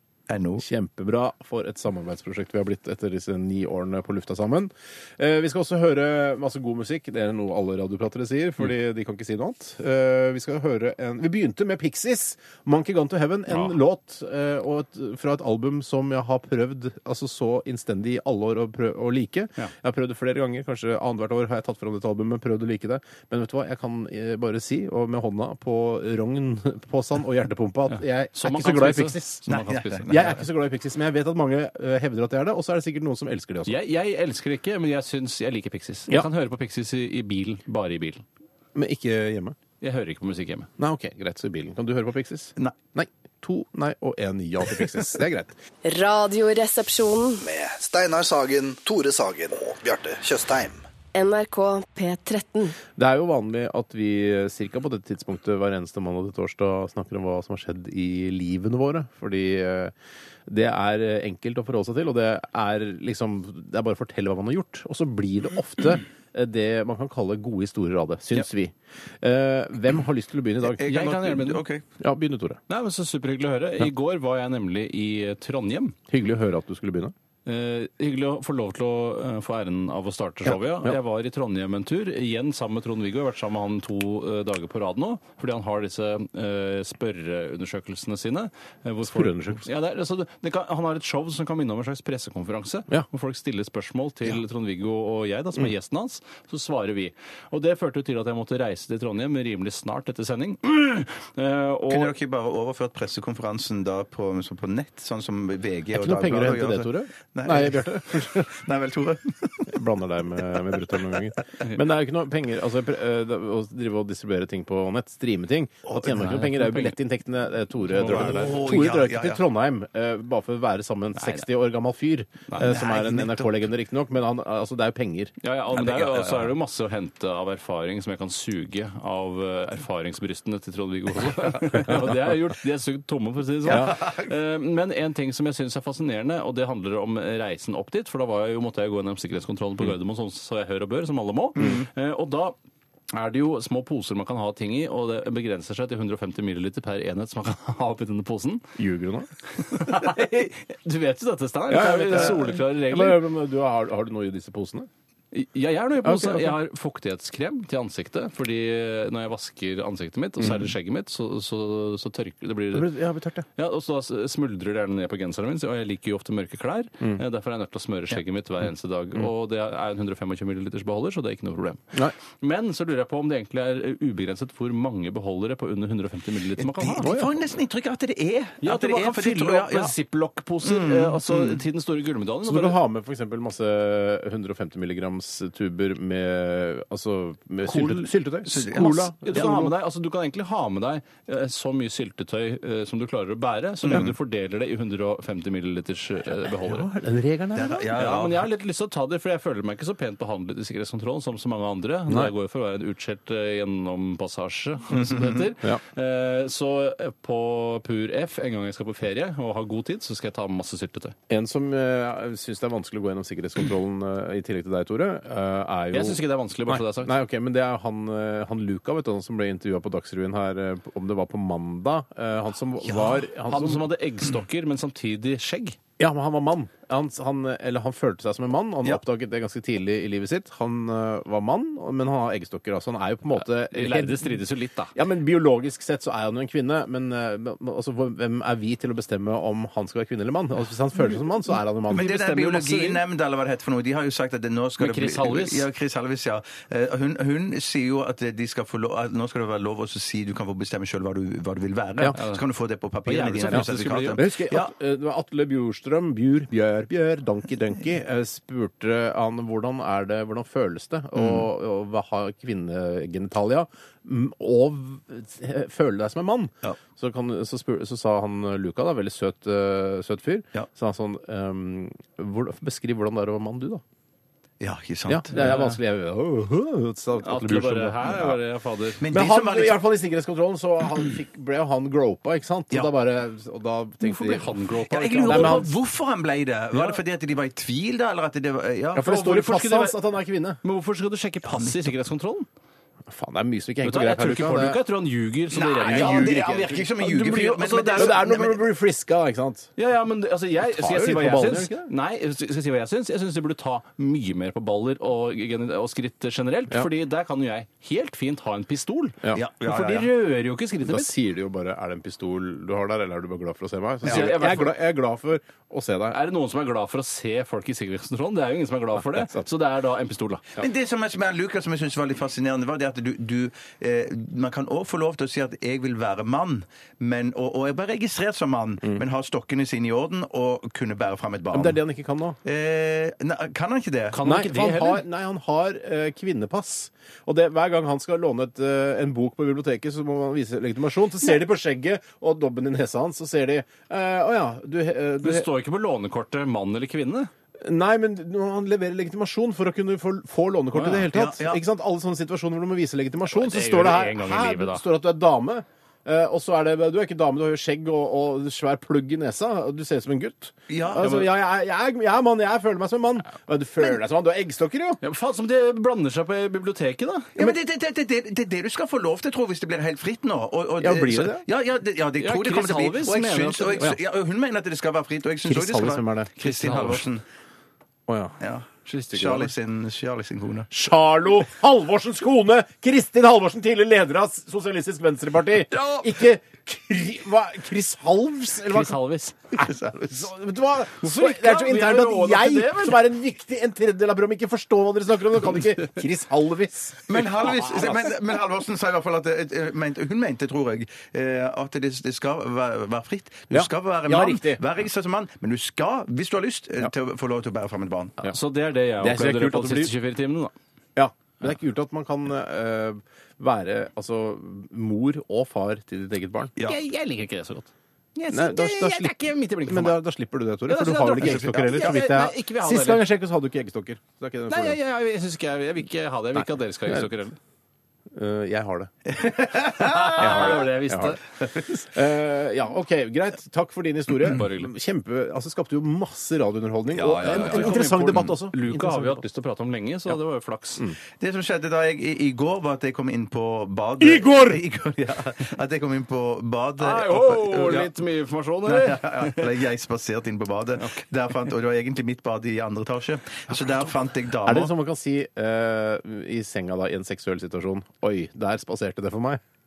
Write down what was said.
NO. Kjempebra for et samarbeidsprosjekt vi har blitt etter disse ni årene på lufta sammen. Eh, vi skal også høre masse god musikk. Det er noe alle radiopratere sier, fordi Mm. de kan ikke si noe annet. Eh, vi skal høre en Vi begynte med Pixies, 'Monkey Gone to Heaven', en Ja. låt eh, og et, fra et album som jeg har prøvd altså så innstendig i alle år å, prø- å like. Ja. Jeg har prøvd det flere ganger, kanskje annethvert år har jeg tatt fram dette albumet, prøvd å like det. Men vet du hva, jeg kan eh, bare si, og med hånda på rognposen og hjertepumpa, at jeg Som er man ikke så kan glad i spise. Pixies. Som man kan Nei, spise. nei, Jeg er ikke så glad i Pixies, men jeg vet at mange eh, hevder at jeg er det. Og så er det sikkert noen som elsker det også. Jeg, jeg elsker ikke, men jeg syns jeg liker Pixies. Ja. Jeg kan høre på Pixies i, i bilen. Bare i bilen. Men ikke hjemme. Jeg hører ikke på musikk hjemme. Nei, ok, greit, så i bilen. Kan du høre på Pixies? Nei. Nei. To nei og én ja til Pixies. Det er greit. Radioresepsjonen. Med Steinar Sagen, Tore Sagen og Bjarte Tjøstheim. NRK P13. Det er jo vanlig at vi cirka på dette tidspunktet hver eneste mandag til torsdag snakker om hva som har skjedd i livene våre. Fordi eh, det er eh, enkelt å forholde seg til, og det er liksom Det er bare å fortelle hva man har gjort. Og så blir det ofte eh, det man kan kalle gode historier av det, syns vi. Eh, hvem har lyst til å begynne i dag? Jeg kan godt- gjøre med den. Ok. Ja, begynn du, Tore. Nei, men så Superhyggelig å høre. I går var jeg nemlig i Trondheim. Hyggelig å høre at du skulle begynne. Eh, hyggelig å få lov til å eh, få æren av å starte showet. Ja. Ja, ja. Jeg var i Trondheim en tur, igjen sammen med Trond-Viggo. Jeg har vært sammen med han to eh, dager på rad nå, fordi han har disse eh, spørreundersøkelsene sine. eh, hvor folk- Spørreundersøkelser? Ja, det er, altså, det, det kan, han har et show som kan minne om en slags pressekonferanse, Ja. hvor folk stiller spørsmål til Trond-Viggo og jeg, da, som er gjesten hans. Så svarer vi. Og det førte jo til at jeg måtte reise til Trondheim rimelig snart etter sending. Eh, og, Kunne dere ikke bare overført pressekonferansen da på, så på nett, sånn som VG Er og ikke noe penger å Dagbladet hente gjør? det, Tore? Nei, Nei, Bjarte. Nei vel, Tore. Jeg blander deg med, med brutter'n noen ganger. Men det er jo ikke noe penger altså, pre- eh, det- Å drive og distribuere ting på nett, streame ting, da tjener man ikke noe penger. Det er jo billettinntektene eh, Tore drar være til. der. Tore ja, drar ja, ikke til ja. Trondheim eh, bare for å være sammen med en 60 år gammel fyr, eh, som er en Nei, nettopp. NRK-legende riktignok, men han, altså, det er jo penger. Ja, ja, men det det- er, jo- ja, ja, ja. så er det jo masse å hente av erfaring som jeg kan suge av eh, erfaringsbrystene til Trond-Viggo Holte. Og det har jeg gjort. De er sugd tomme, for å si det sånn. Eh, Men en ting som jeg syns er fascinerende, og det handler om reisen opp dit, for da var jeg jo, måtte jeg gå gjennom sikkerhetskontrollen Mm. på Gardermoen, sånn som jeg hør og bør, som alle må. Eh, Og da er det jo små poser man kan ha ting i, og det begrenser seg til 150 ml per enhet som man kan ha oppi denne posen. Ljuger du nå? Nei, du vet jo dette, Steinar. Ja, jeg vet det er det. soleklare Ja, regler. men, men, du, har, har du noe i disse posene? Ja, jeg, er noe i ok, pose. ok. jeg har fuktighetskrem til ansiktet. Fordi når jeg vasker ansiktet mitt, og særlig skjegget mitt, så, så, så tørker det blir Ja, Mm. det blir tørt, ja. ja, og så smuldrer det gjerne ned på genseren min, så- og jeg liker jo ofte mørke klær. Mm. Eh, Derfor er jeg nødt til å smøre skjegget mitt hver eneste dag. Og det er en 125 milliliters beholder, så det er ikke noe problem. Nei. Men så lurer jeg på om det egentlig er eh, ubegrenset hvor mange beholdere på under 150 milliliter man kan ha. Jeg får nesten inntrykk av at det er. Ja, At at du det bare er, kan for det fylle tror jeg- opp med ziplock-poser eh, altså, til den store gullmedaljen. Mm, Så og du bare- kan ha med f.eks. masse 150 mg glasstuber med altså med sylte, Col- syltetøy. Sylte- Cola. Masse- Du, kan ha med deg, altså, du kan egentlig ha med deg eh, så mye syltetøy eh, som du klarer å bære, så lenge du fordeler det i 150 milliliters eh, beholdere. Den regelen der, da? Ja, Ja, ja. men jeg har litt lyst til å ta det, for jeg føler meg ikke så pent behandlet i sikkerhetskontrollen som så mange andre. Når jeg går for å være en utskjelt eh, gjennompassasje, som det heter. Eh, Så eh, på Pur F, en gang jeg skal på ferie og har god tid, så skal jeg ta med masse syltetøy. En som uh, syns det er vanskelig å gå gjennom sikkerhetskontrollen eh, i tillegg til deg, Tore, eh, er jo Jeg syns ikke det er vanskelig, bare så det er sagt. Nei, ok, men det er han, eh, han Luca, vet du, han som ble intervjua på Dagsrevyen her, eh, om det var på mandag. Eh, Han som var Han, som hadde eggstokker, men samtidig skjegg. Ja, men han var mann. Han, han, eller han følte seg som en mann. Han Ja. oppdaget det ganske tidlig i livet sitt. Han eh, var mann, men han har eggstokker. Altså. Han er jo på en måte Lærde strides jo litt, da. Ja, men Biologisk sett så er han jo en kvinne, men eh, men- altså, hvor- hvem er vi til å bestemme om han skal være kvinne eller mann? Altså, hvis han føler seg som mann, så er han jo mann. Men det der bestemmer jo masse, de. biologinemnda, eller hva det heter for noe, de har jo sagt at det, nå skal Med det bli- Chris Halvis? Ja, Chris Halvis, ja. Eh, Hun, hun sier jo at de skal få lov, at nå skal det være lov å si du kan få bestemme sjøl hva, du- hva du vil være. Så kan du få det på papirene Og jævlig dine. sånn så på flott det skulle bli. sertifikatet. Men Jeg husker Ja. at, eh, det var Atle Bjurstrøm, Bjur, Bjør, Bjør, Donkey Donkey, eh, spurte han hvordan er det, hvordan føles det å, å hva- ha kvinnegenitalia mm, og v- eh, føle deg som en mann? Ja. Så, kan, så, spur, så sa han eh, Luca, da, veldig søt, eh, søt fyr, Ja. sa han sånn ehm, hvor, Beskriv hvordan det er å være mann, du, da. ja, ikke sant? Ja, det er vanskelig. Jeg, Åh, åh, sa Atle Atle Bjurstrøm. bare da. Her var det fader. Men, Men det han, som var i litt... hvert fall i sikkerhetskontrollen så han fikk, ble jo han gropa, ikke sant? Og Ja. da bare, og da tenkte Hvorfor de ble han gropa? ja, jeg Nei, lurer men på han- hvorfor han ble det. Var det fordi at de var i tvil, da? Eller at det var, ja. Ja, for det står i Hvorfor skulle passet det hans være- at han er kvinne. Men hvorfor skal du sjekke passet i sikkerhetskontrollen? Faen, det er mye som ikke henger Vet du, på hva, jeg greip tror ikke på her. Luka, jeg tror han ljuger. som det Nei, renner. han, Ja, det, han virker ikke som en Du blir ljugefyr. jo- men- altså, men det er Men jo- det er men- noe med å bli friska, ikke sant? Ja, ja, men det- altså, jeg, jo skal jeg litt si hva på jeg baller, syns? gjør det ikke det? Nei, skal jeg si hva jeg syns? Jeg syns de burde ta mye mer på baller og, gen- og skritt generelt. Ja. Fordi der kan jo jeg helt fint ha en pistol. Ja. Ja, ja, For de ja, ja. rører jo ikke skrittet Da mitt. sier de jo bare 'er det en pistol du har der', eller 'er du bare glad for å se meg'? Så Ja. sier de, Jeg er i hvert jeg, er glad, 'jeg er glad for å se deg'. Er det noen som er glad for å se folk i sikkerhetskontrollen? Det er jo ingen som er glad for det. Så det er da en pistol, da. Men det som er med Lucas som jeg synes var litt fascinerende, var det at du, du eh, Man kan òg få lov til å si at 'jeg vil være mann', men, og, og jeg ble registrert som mann, men har stokkene sine i orden og kunne bære fram et barn. Mm. Men det er det han ikke kan nå. Eh, nei, kan han ikke det? Kan Nei, han ikke for det han heller? har, nei, han har eh, kvinnepass. Og det, hver gang han skal låne et, eh, en bok på biblioteket, så må han vise legitimasjon. Så ser de på skjegget og dobben i nesa hans, så ser de eh, Å ja, du, eh, du Det står ikke på lånekortet mann eller kvinne. Nei, men når han leverer legitimasjon for å kunne få, få lånekort i det hele tatt. Ja, ja. Ikke sant? Alle sånne situasjoner hvor du må vise legitimasjon, så Det gjør står det du her, en gang i her livet, da. står det at du er dame. eh, og så er det Du er ikke dame, du har jo skjegg og, og svær plugg i nesa. og Du ser ut som en gutt. Ja. altså, ja, jeg, er- jeg, er- jeg er mann, jeg føler meg som en mann. Ja, du føler deg som mann. Du har eggstokker, jo! Ja, men faen som de blander seg på biblioteket, da. Ja, men det det- det- det- det- det er det du skal få lov til, tror jeg, hvis det blir helt fritt nå. Og, og, Ja, blir det så- det? Ja, ja, det, ja, det Ja, tror jeg det kommer til å bli. Chris Og jeg Halvorsen syns, og jeg, mener at- sy- ja, og hun mener at det skal være fritt. Og jeg syns Chris også det skal Halvorsen, hvem er være det? Kristin Halvorsen. Å ja. Ja. Kristin Charlie sin, Charlie sin kone. Charlo Halvorsens kone! Kristin Halvorsen, tidligere leder av Sosialistisk Venstreparti. Ja. Ikke Kri, hva, Chris Halvs? Eller hva Chris Halvis. Så- Vet du hva? Så, Hvorfor ikke? det er så Vi er internt jo rådet at til jeg, det, vel? som er en viktig en tredjedel av programmet, ikke forstår hva dere snakker om. Nå kan ikke Chris Halvis. Men, Halvis, men, men Halvorsen sa i hvert fall at det- eh, mente, hun mente, tror jeg, eh, at det, det skal være, være fritt. Du Ja. skal være Ja, mann, riktig. være registrert som mann, men du skal, hvis du har lyst, eh, til å få lov til å bære fram et barn. Så det er det jeg Det er så opplevde i løpet kult av at de det siste 24 timene, da. Ja, men det er kult at man kan eh, være altså, mor og far til ditt eget barn. Ja. Jeg, jeg liker ikke det så godt. Nei, da- da det- jeg- det slipper- er ikke midt i blinken for Men da, meg. da slipper du det, Tore. Ja, da For du har skal jeg vel droppe ikke det. eggstokker heller? Ja, så vidt nei, ikke jeg vil jeg ha det Sist gang jeg sjekket, så hadde du ikke eggstokker. Så det er ikke det Nei, jeg, problemet. jeg, jeg, synes ikke, jeg, jeg vil ikke ha det. Jeg vil ikke at dere skal ha eggstokker heller. Eh, jeg har det. Ja, det var det jeg Jeg har visste. Eh, ja, OK, greit. Takk for din historie. Bare hyggelig. Kjempe, altså Skapte jo masse radiounderholdning. Ja, ja, ja, ja. Og en, en interessant debatt også. Luka har Interessant Mm. vi hatt debatt. lyst til å prate om lenge, så det var jo flaks. Det som skjedde da jeg i, i går, var at jeg kom inn på badet I går! I går, ja. At jeg kom inn på badet Nei, oppe- ho, ja. oh, litt mye informasjon, Ja, ja, eller? ja. Eller jeg spaserte inn på badet. Der fant, og det var egentlig mitt bad i andre etasje. Så der fant jeg Er det damer. som man kan si eh, i senga da, i en seksuell situasjon Oi, der spaserte det for meg.